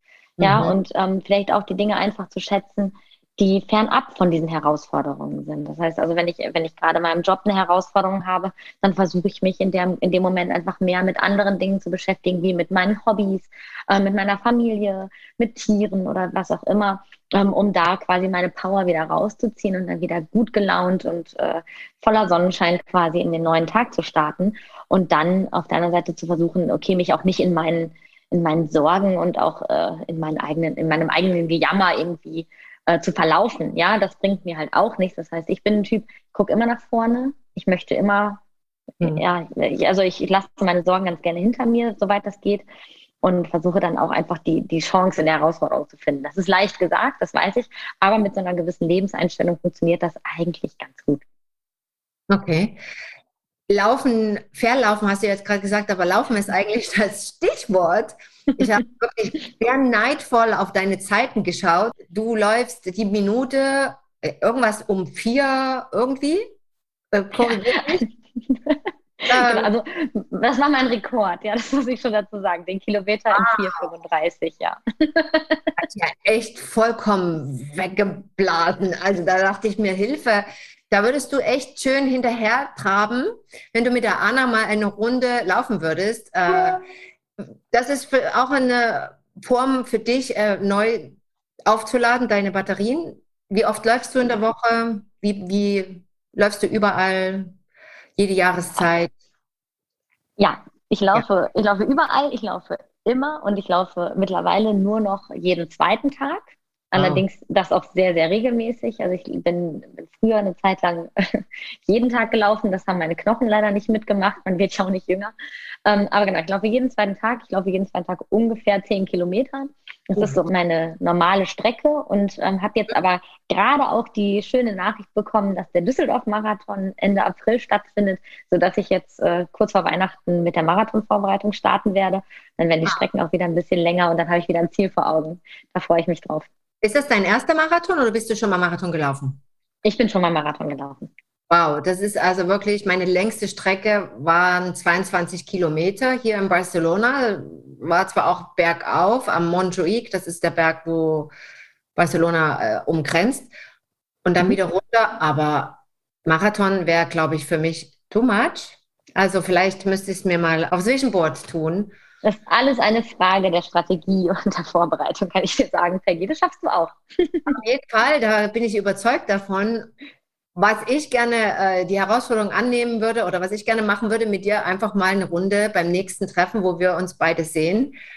ja, mhm. und ähm, vielleicht auch die Dinge einfach zu schätzen, die fernab von diesen Herausforderungen sind. Das heißt also, wenn ich, wenn ich gerade in meinem Job eine Herausforderung habe, dann versuche ich mich in, der, in dem Moment einfach mehr mit anderen Dingen zu beschäftigen, wie mit meinen Hobbys, äh, mit meiner Familie, mit Tieren oder was auch immer, ähm, um da quasi meine Power wieder rauszuziehen und dann wieder gut gelaunt und äh, voller Sonnenschein quasi in den neuen Tag zu starten und dann auf deiner Seite zu versuchen, okay, mich auch nicht in meinen in meinen Sorgen und auch äh, in meinen eigenen, in meinem eigenen Gejammer irgendwie äh, zu verlaufen. Ja, das bringt mir halt auch nichts. Das heißt, ich bin ein Typ, gucke immer nach vorne. Ich möchte immer, mhm. ja, also ich, ich lasse meine Sorgen ganz gerne hinter mir, soweit das geht. Und versuche dann auch einfach die, die Chance in der Herausforderung zu finden. Das ist leicht gesagt, das weiß ich, aber mit so einer gewissen Lebenseinstellung funktioniert das eigentlich ganz gut. Okay. Laufen, Verlaufen hast du jetzt gerade gesagt, aber Laufen ist eigentlich das Stichwort. Ich habe wirklich sehr neidvoll auf deine Zeiten geschaut. Du läufst die Minute äh, irgendwas um vier irgendwie. Äh, ähm, also, das war mein Rekord, ja, das muss ich schon dazu sagen. Den Kilometer wow. in 4,35, ja. Hat ja echt vollkommen weggeblasen. Also da dachte ich mir, Hilfe, da würdest du echt schön hinterher traben, wenn du mit der Anna mal eine Runde laufen würdest. Äh, das ist auch eine Form für dich, äh, neu aufzuladen, deine Batterien. Wie oft läufst du in der Woche? Wie, wie läufst du überall? Jede Jahreszeit? Ja, ich laufe, ja. ich laufe überall, ich laufe immer und ich laufe mittlerweile nur noch jeden zweiten Tag. Allerdings oh. das auch sehr, sehr regelmäßig. Also ich bin, früher eine Zeit lang jeden Tag gelaufen. Das haben meine Knochen leider nicht mitgemacht. Man wird ja auch nicht jünger. Ähm, aber genau, ich laufe jeden zweiten Tag. Ich laufe jeden zweiten Tag ungefähr zehn Kilometer. Das ist so meine normale Strecke und ähm, habe jetzt aber gerade auch die schöne Nachricht bekommen, dass der Düsseldorf-Marathon Ende April stattfindet, sodass ich jetzt äh, kurz vor Weihnachten mit der Marathonvorbereitung starten werde. Dann werden die ah. Strecken auch wieder ein bisschen länger und dann habe ich wieder ein Ziel vor Augen. Da freue ich mich drauf. Ist das dein erster Marathon oder bist du schon mal Marathon gelaufen? Ich bin schon mal Marathon gelaufen. Wow, das ist also wirklich, meine längste Strecke waren 22 Kilometer hier in Barcelona. War zwar auch bergauf am Montjuic, das ist der Berg, wo Barcelona äh, umgrenzt. Und dann mhm. wieder runter, aber Marathon wäre, glaube ich, für mich too much. Also vielleicht müsste ich es mir mal aufs Vision Board tun das ist alles eine Frage der Strategie und der Vorbereitung, kann ich dir sagen, Peggy. Das schaffst du auch. Auf jeden Fall, da bin ich überzeugt davon. Was ich gerne äh, die Herausforderung annehmen würde oder was ich gerne machen würde mit dir, einfach mal eine Runde beim nächsten Treffen, wo wir uns beide sehen.